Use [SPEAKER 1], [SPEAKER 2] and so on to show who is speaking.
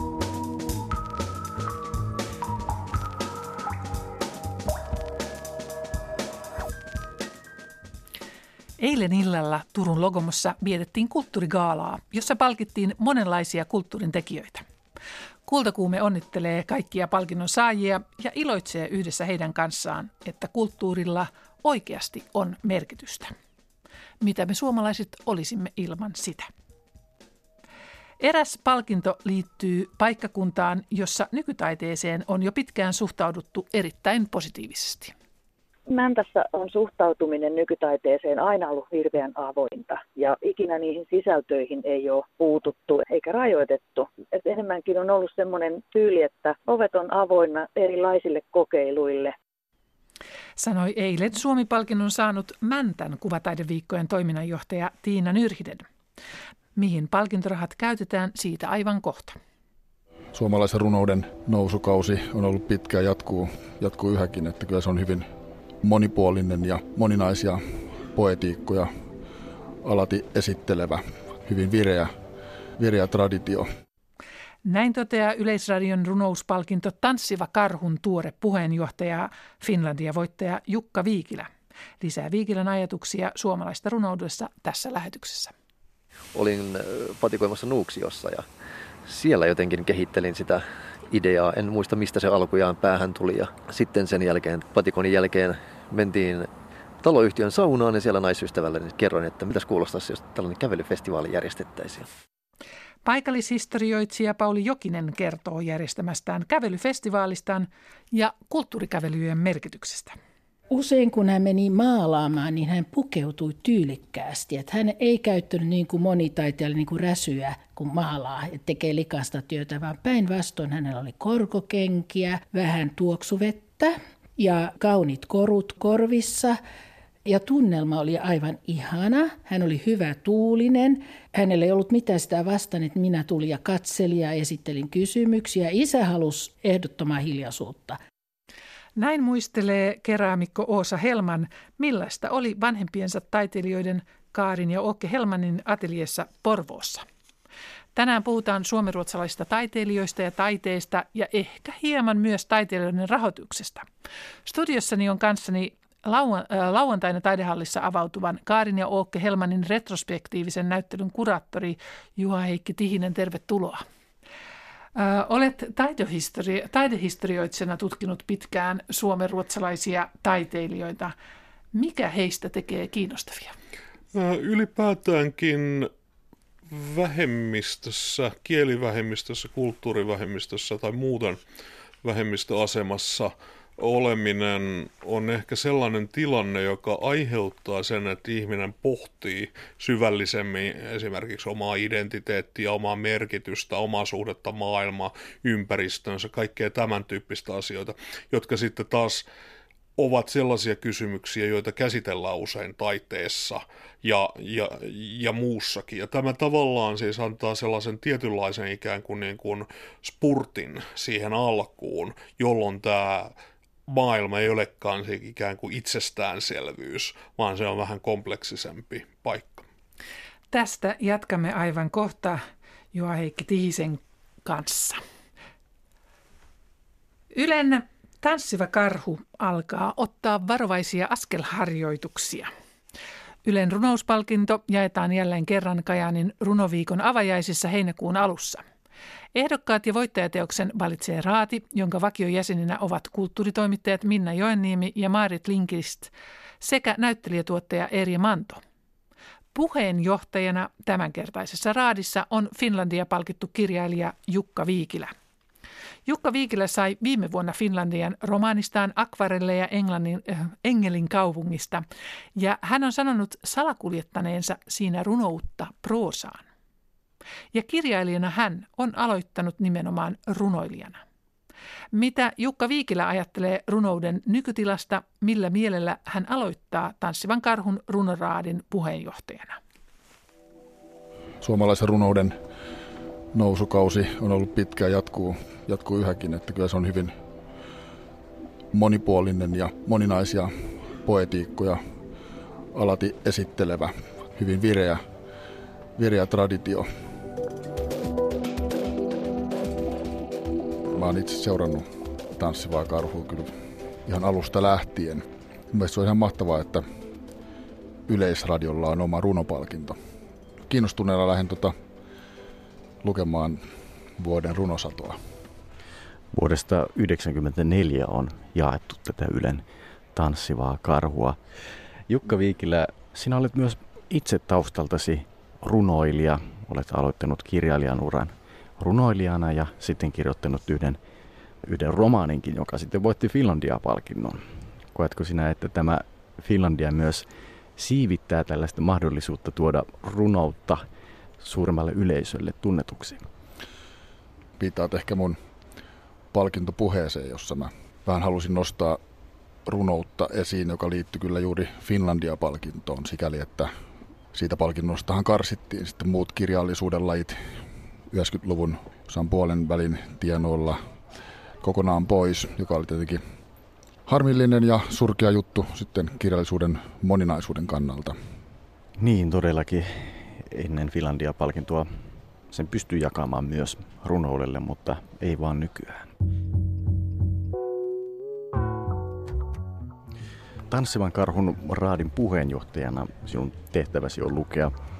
[SPEAKER 1] Eilen illalla Turun Logomossa vietettiin kulttuurigaalaa, jossa palkittiin monenlaisia kulttuurin tekijöitä. Kultakuume onnittelee kaikkia palkinnon saajia ja iloitsee yhdessä heidän kanssaan, että kulttuurilla oikeasti on merkitystä. Mitä me suomalaiset olisimme ilman sitä? Eräs palkinto liittyy paikkakuntaan, jossa nykytaiteeseen on jo pitkään suhtauduttu erittäin positiivisesti.
[SPEAKER 2] Mäntässä on suhtautuminen nykytaiteeseen aina ollut hirveän avointa ja ikinä niihin sisältöihin ei ole puututtu eikä rajoitettu. Et enemmänkin on ollut semmoinen tyyli, että ovet on avoinna erilaisille kokeiluille.
[SPEAKER 1] Sanoi eilen Suomi-palkinnon saanut Mäntän kuvataideviikkojen toiminnanjohtaja Tiina Nyrhiden. Mihin palkintorahat käytetään, siitä aivan kohta.
[SPEAKER 3] Suomalaisen runouden nousukausi on ollut pitkä ja jatkuu, jatkuu yhäkin, että kyllä se on hyvin monipuolinen ja moninaisia poetiikkoja alati esittelevä, hyvin vireä, vireä traditio.
[SPEAKER 1] Näin toteaa Yleisradion runouspalkinto Tanssiva karhun tuore puheenjohtaja Finlandia-voittaja Jukka Viikilä. Lisää Viikilän ajatuksia suomalaista runoudessa tässä lähetyksessä.
[SPEAKER 4] Olin patikoimassa Nuuksiossa ja siellä jotenkin kehittelin sitä ideaa. En muista mistä se alkujaan päähän tuli ja sitten sen jälkeen, patikonin jälkeen mentiin taloyhtiön saunaan ja siellä naisystävälle niin kerroin, että mitäs kuulostaisi, jos tällainen kävelyfestivaali järjestettäisiin.
[SPEAKER 1] Paikallishistorioitsija Pauli Jokinen kertoo järjestämästään kävelyfestivaalistaan ja kulttuurikävelyjen merkityksestä.
[SPEAKER 5] Usein kun hän meni maalaamaan, niin hän pukeutui tyylikkäästi. Että hän ei käyttänyt niin kuin monitaiteilija niin kuin räsyä, kun maalaa ja tekee likasta työtä, vaan päinvastoin hänellä oli korkokenkiä, vähän tuoksuvettä ja kaunit korut korvissa. Ja tunnelma oli aivan ihana. Hän oli hyvä tuulinen. Hänellä ei ollut mitään sitä vastaan, että minä tulin ja katselin ja esittelin kysymyksiä. Isä halusi ehdottomaa hiljaisuutta.
[SPEAKER 1] Näin muistelee keraamikko Oosa Helman, millaista oli vanhempiensa taiteilijoiden Kaarin ja Okke Helmanin ateliessa Porvoossa. Tänään puhutaan suomenruotsalaisista taiteilijoista ja taiteesta ja ehkä hieman myös taiteilijoiden rahoituksesta. Studiossani on kanssani lauantaina taidehallissa avautuvan Kaarin ja Ookke Helmanin retrospektiivisen näyttelyn kuraattori Juha Heikki Tihinen. Tervetuloa. Olet taidehistori- taidehistorioitsena tutkinut pitkään suomenruotsalaisia taiteilijoita. Mikä heistä tekee kiinnostavia?
[SPEAKER 6] Ylipäätäänkin vähemmistössä, kielivähemmistössä, kulttuurivähemmistössä tai muuten vähemmistöasemassa oleminen on ehkä sellainen tilanne, joka aiheuttaa sen, että ihminen pohtii syvällisemmin esimerkiksi omaa identiteettiä, omaa merkitystä, omaa suhdetta maailmaa, ympäristönsä, kaikkea tämän tyyppistä asioita, jotka sitten taas ovat sellaisia kysymyksiä, joita käsitellään usein taiteessa ja, ja, ja muussakin. Ja tämä tavallaan siis antaa sellaisen tietynlaisen ikään kuin, niin kuin spurtin siihen alkuun, jolloin tämä maailma ei olekaan se ikään kuin itsestäänselvyys, vaan se on vähän kompleksisempi paikka.
[SPEAKER 1] Tästä jatkamme aivan kohta Juha Heikki Tihisen kanssa. Ylen Tanssiva karhu alkaa ottaa varovaisia askelharjoituksia. Ylen runouspalkinto jaetaan jälleen kerran Kajaanin runoviikon avajaisissa heinäkuun alussa. Ehdokkaat ja voittajateoksen valitsee raati, jonka vakiojäseninä ovat kulttuuritoimittajat Minna Joenniemi ja Maarit Linkist sekä näyttelijätuottaja Eri Manto. Puheenjohtajana tämänkertaisessa raadissa on Finlandia palkittu kirjailija Jukka Viikilä. Jukka Viikilä sai viime vuonna Finlandian romaanistaan akvarelleja Englannin, äh, Engelin kaupungista, ja hän on sanonut salakuljettaneensa siinä runoutta proosaan. Ja kirjailijana hän on aloittanut nimenomaan runoilijana. Mitä Jukka Viikilä ajattelee runouden nykytilasta, millä mielellä hän aloittaa Tanssivan karhun runoraadin puheenjohtajana?
[SPEAKER 3] Suomalaisen runouden nousukausi on ollut pitkä ja jatkuu, jatkuu yhäkin, että kyllä se on hyvin, monipuolinen ja moninaisia poetiikkoja alati esittelevä, hyvin vireä, vireä traditio. Mä oon itse seurannut tanssivaa karhua kyllä ihan alusta lähtien. Mielestäni se on ihan mahtavaa, että Yleisradiolla on oma runopalkinto. Kiinnostuneella lähden tota lukemaan vuoden runosatoa.
[SPEAKER 7] Vuodesta 1994 on jaettu tätä Ylen tanssivaa karhua. Jukka Viikilä, sinä olet myös itse taustaltasi runoilija. Olet aloittanut kirjailijan uran runoilijana ja sitten kirjoittanut yhden, yhden romaaninkin, joka sitten voitti Finlandia-palkinnon. Koetko sinä, että tämä Finlandia myös siivittää tällaista mahdollisuutta tuoda runoutta suuremmalle yleisölle tunnetuksi?
[SPEAKER 3] Viittaat ehkä mun palkintopuheeseen, jossa mä vähän halusin nostaa runoutta esiin, joka liittyy kyllä juuri Finlandia-palkintoon sikäli, että siitä palkinnostahan karsittiin sitten muut kirjallisuuden lajit 90-luvun saan puolen välin tienoilla kokonaan pois, joka oli tietenkin harmillinen ja surkea juttu sitten kirjallisuuden moninaisuuden kannalta.
[SPEAKER 7] Niin, todellakin ennen Finlandia-palkintoa sen pystyy jakamaan myös runoudelle, mutta ei vaan nykyään. Tanssivan karhun raadin puheenjohtajana sinun tehtäväsi on lukea